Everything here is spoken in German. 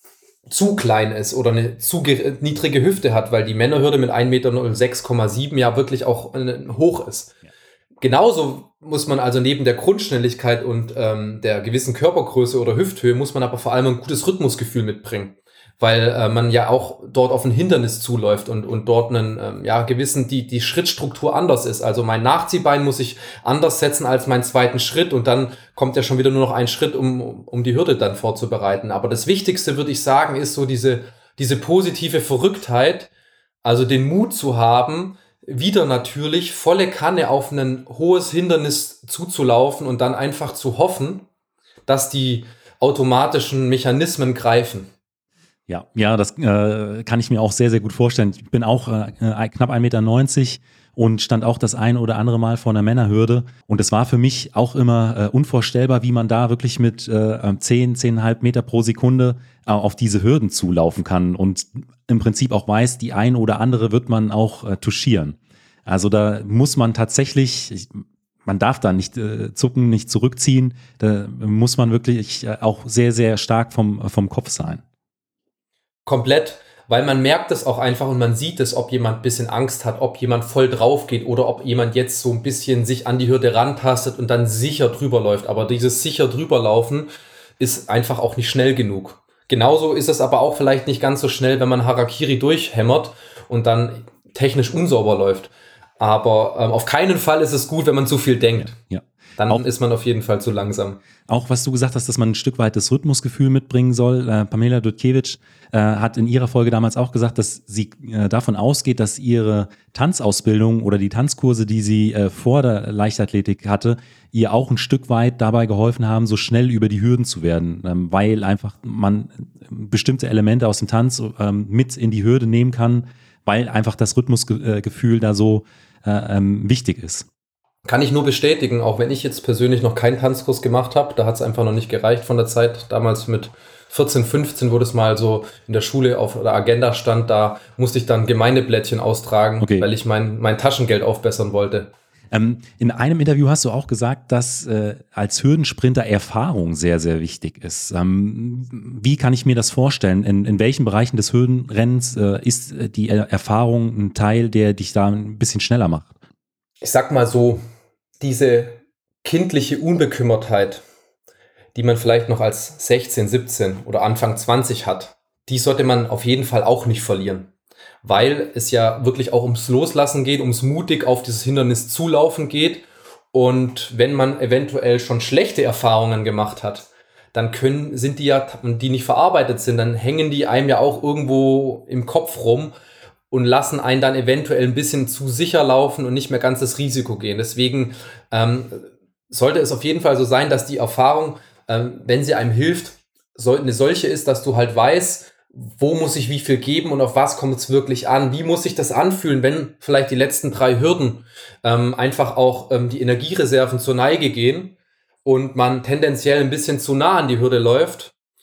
zu klein ist oder eine zu niedrige Hüfte hat, weil die Männerhürde mit 1,06,7 Meter ja wirklich auch äh, hoch ist. Genauso muss man also neben der Grundschnelligkeit und ähm, der gewissen Körpergröße oder Hüfthöhe, muss man aber vor allem ein gutes Rhythmusgefühl mitbringen weil äh, man ja auch dort auf ein Hindernis zuläuft und, und dort einen ähm, ja, gewissen, die, die Schrittstruktur anders ist. Also mein Nachziehbein muss ich anders setzen als meinen zweiten Schritt und dann kommt ja schon wieder nur noch ein Schritt, um, um die Hürde dann vorzubereiten. Aber das Wichtigste, würde ich sagen, ist so diese, diese positive Verrücktheit, also den Mut zu haben, wieder natürlich volle Kanne auf ein hohes Hindernis zuzulaufen und dann einfach zu hoffen, dass die automatischen Mechanismen greifen. Ja, ja, das äh, kann ich mir auch sehr, sehr gut vorstellen. Ich bin auch äh, äh knapp 1,90 Meter und stand auch das ein oder andere Mal vor einer Männerhürde. Und es war für mich auch immer äh, unvorstellbar, wie man da wirklich mit äh, 10, 10,5 Meter pro Sekunde äh, auf diese Hürden zulaufen kann und im Prinzip auch weiß, die ein oder andere wird man auch äh, touchieren. Also da muss man tatsächlich, ich, man darf da nicht äh, zucken, nicht zurückziehen. Da muss man wirklich äh, auch sehr, sehr stark vom, vom Kopf sein komplett, weil man merkt es auch einfach und man sieht es, ob jemand ein bisschen Angst hat, ob jemand voll drauf geht oder ob jemand jetzt so ein bisschen sich an die Hürde rantastet und dann sicher drüber läuft. Aber dieses sicher drüber laufen ist einfach auch nicht schnell genug. Genauso ist es aber auch vielleicht nicht ganz so schnell, wenn man Harakiri durchhämmert und dann technisch unsauber läuft. Aber ähm, auf keinen Fall ist es gut, wenn man zu viel denkt. Ja. Dann auch, ist man auf jeden Fall zu langsam. Auch was du gesagt hast, dass man ein Stück weit das Rhythmusgefühl mitbringen soll. Äh, Pamela Dudkiewicz äh, hat in ihrer Folge damals auch gesagt, dass sie äh, davon ausgeht, dass ihre Tanzausbildung oder die Tanzkurse, die sie äh, vor der Leichtathletik hatte, ihr auch ein Stück weit dabei geholfen haben, so schnell über die Hürden zu werden, ähm, weil einfach man bestimmte Elemente aus dem Tanz ähm, mit in die Hürde nehmen kann, weil einfach das Rhythmusgefühl da so äh, ähm, wichtig ist. Kann ich nur bestätigen, auch wenn ich jetzt persönlich noch keinen Tanzkurs gemacht habe, da hat es einfach noch nicht gereicht von der Zeit. Damals mit 14, 15, wo das mal so in der Schule auf der Agenda stand, da musste ich dann Gemeindeblättchen austragen, okay. weil ich mein, mein Taschengeld aufbessern wollte. Ähm, in einem Interview hast du auch gesagt, dass äh, als Hürdensprinter Erfahrung sehr, sehr wichtig ist. Ähm, wie kann ich mir das vorstellen? In, in welchen Bereichen des Hürdenrennens äh, ist die Erfahrung ein Teil, der dich da ein bisschen schneller macht? Ich sag mal so, diese kindliche Unbekümmertheit, die man vielleicht noch als 16, 17 oder Anfang 20 hat, die sollte man auf jeden Fall auch nicht verlieren. Weil es ja wirklich auch ums Loslassen geht, ums mutig auf dieses Hindernis zulaufen geht. Und wenn man eventuell schon schlechte Erfahrungen gemacht hat, dann können, sind die ja, die nicht verarbeitet sind, dann hängen die einem ja auch irgendwo im Kopf rum und lassen einen dann eventuell ein bisschen zu sicher laufen und nicht mehr ganz das Risiko gehen. Deswegen ähm, sollte es auf jeden Fall so sein, dass die Erfahrung, ähm, wenn sie einem hilft, so, eine solche ist, dass du halt weißt, wo muss ich wie viel geben und auf was kommt es wirklich an? Wie muss sich das anfühlen, wenn vielleicht die letzten drei Hürden ähm, einfach auch ähm, die Energiereserven zur Neige gehen und man tendenziell ein bisschen zu nah an die Hürde läuft?